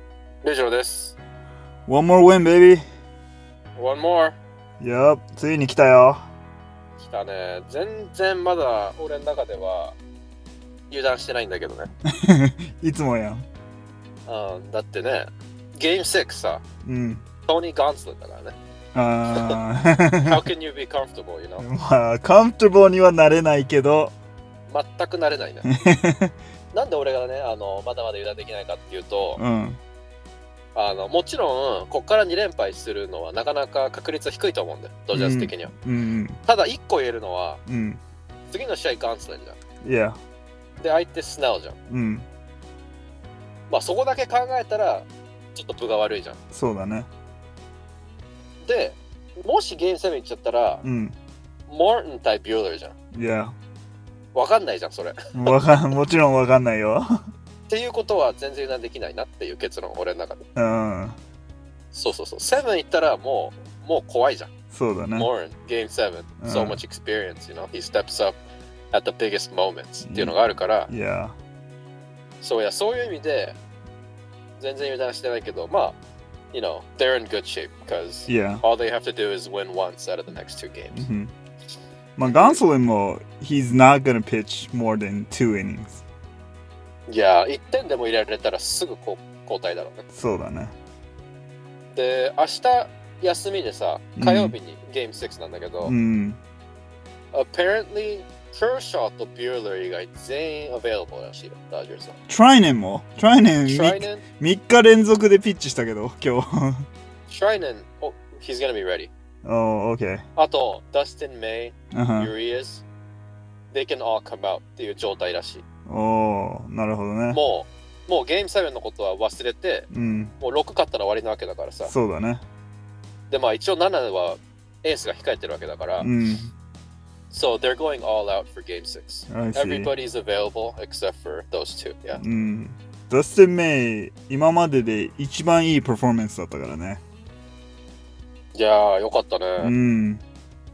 以上です。 One more win, baby! One more! やっ、ついに来たよ。来たね。全然まだ俺の中では油断してないんだけどね。いつもやん。うん、だってね、ゲーム6さ、うん。トニー・ガンスレットだからね。あ How can you be comfortable, you know? ー まあ、カンフトボーにはなれないけど、全く慣れないね。なんで俺がね、あの、まだまだ油断できないかっていうと、うん。あの、もちろん、こっから2連敗するのはなかなか確率は低いと思うんだよ、ドジャース的には。うん。ただ、1個言えるのは、うん。次の試合ガンスレットじゃいや。ん。で、相手スナウじゃん。うん。まあ、そこだけ考えたら、ちょっと分が悪いじゃん。そうだね。でもしゲームセブン行っちゃったら、うん。モーテン対ビューラーじゃんいや。わかんないじゃんそれ っわかん、 もちろんわかんないよ。ていうことは全然油断できないなっていう結論俺の中でうん。そうそうそうセブン行ったらもうもう怖いじゃんそうだね。モーテンゲームセブンうん so much experience you know he steps up at the biggest moments っていうのがあるから、いや。そうやそういう意味で全然油断してないけどまあ you know they're in good shape because いや。 all they have to do is win once out of the next two う games ん。まあ、ガンソリンも、he's not gonna pitch more than two innings. いやー1点でも入れられたらすぐこう交代だろうねそうだね。で明日休みでさうん火曜日にゲーム6なんだけど、うん。 apparently クーシャーとビューラー以外全員 available らしいよダージャーズはトライネンも、トライネンシュライネン3日連続でピッチしたけど、今日。 シュライネン、oh, he's gonna be ready おー、OK。あとダスティン・メイ、うんユふんリアス they can all come out っていう状態らしいおー、なるほどね。もうもうゲーム7のことは忘れてうん、もう6勝ったら終わりなわけだからさそうだね。でまあ一応7はエースが控えてるわけだから、うん。 so they're going all out for game 6 I see. everybody's available except for those two yeah うん。ダスティン・メイ、今までで一番いいパフォーマンスだったからね。いやー、よかったね。うん。